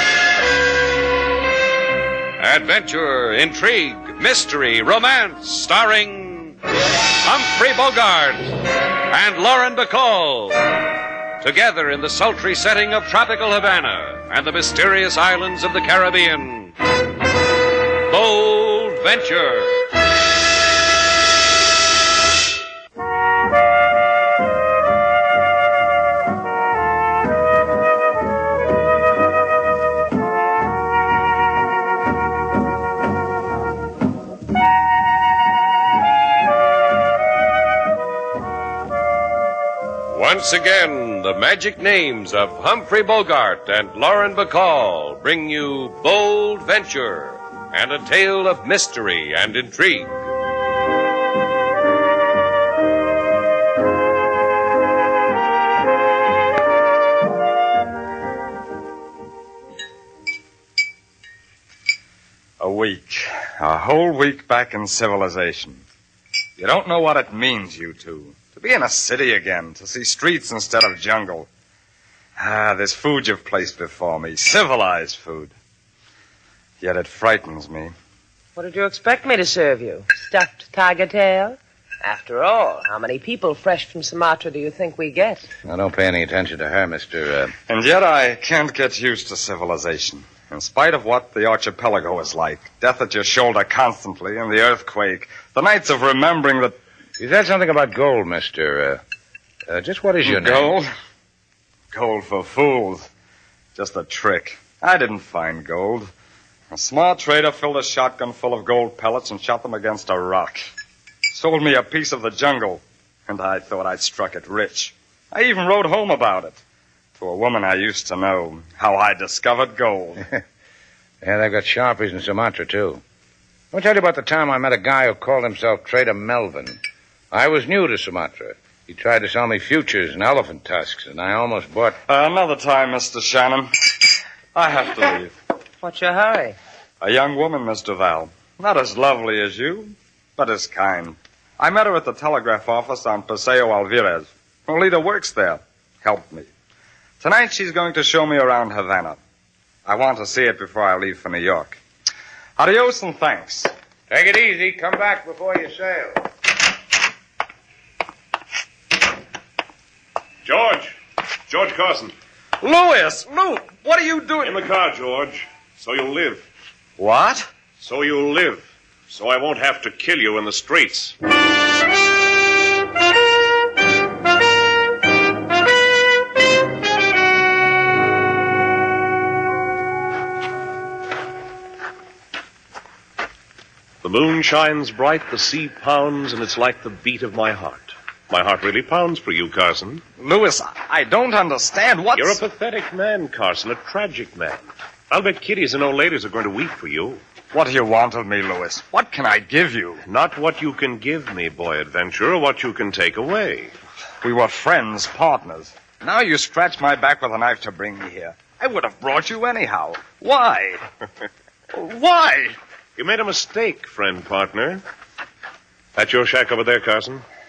Adventure, intrigue, mystery, romance, starring Humphrey Bogart and Lauren Bacall. Together in the sultry setting of tropical Havana and the mysterious islands of the Caribbean. Bold Venture. Once again, the magic names of Humphrey Bogart and Lauren Bacall bring you Bold Venture and a tale of mystery and intrigue. A week. A whole week back in civilization. You don't know what it means, you two. To be in a city again, to see streets instead of jungle. Ah, this food you've placed before me, civilized food. Yet it frightens me. What did you expect me to serve you? Stuffed tiger tail? After all, how many people fresh from Sumatra do you think we get? Now, don't pay any attention to her, Mr. Uh... And yet I can't get used to civilization. In spite of what the archipelago is like, death at your shoulder constantly, and the earthquake, the nights of remembering that. You said something about gold, Mr. Uh, uh, just what is your gold? name? Gold for fools. Just a trick. I didn't find gold. A smart trader filled a shotgun full of gold pellets and shot them against a rock. Sold me a piece of the jungle, and I thought I'd struck it rich. I even wrote home about it to a woman I used to know, how I discovered gold. yeah, they've got sharpies in Sumatra, too. I'll tell you about the time I met a guy who called himself Trader Melvin. I was new to Sumatra. He tried to sell me futures and elephant tusks, and I almost bought. Uh, another time, Mr. Shannon. I have to leave. What's your hurry? A young woman, Mr. Val. Not as lovely as you, but as kind. I met her at the telegraph office on Paseo Alvarez. Lolita works there. Helped me. Tonight she's going to show me around Havana. I want to see it before I leave for New York. Adios and thanks. Take it easy. Come back before you sail. George! George Carson. Louis! Lou! What are you doing? In the car, George. So you'll live. What? So you'll live. So I won't have to kill you in the streets. The moon shines bright, the sea pounds, and it's like the beat of my heart. My heart really pounds for you, Carson. Louis, I don't understand what. You're a pathetic man, Carson, a tragic man. I'll bet kiddies and old ladies are going to weep for you. What do you want of me, Louis? What can I give you? Not what you can give me, boy adventurer, what you can take away. We were friends, partners. Now you scratch my back with a knife to bring me here. I would have brought you anyhow. Why? Why? You made a mistake, friend partner. That your shack over there, Carson?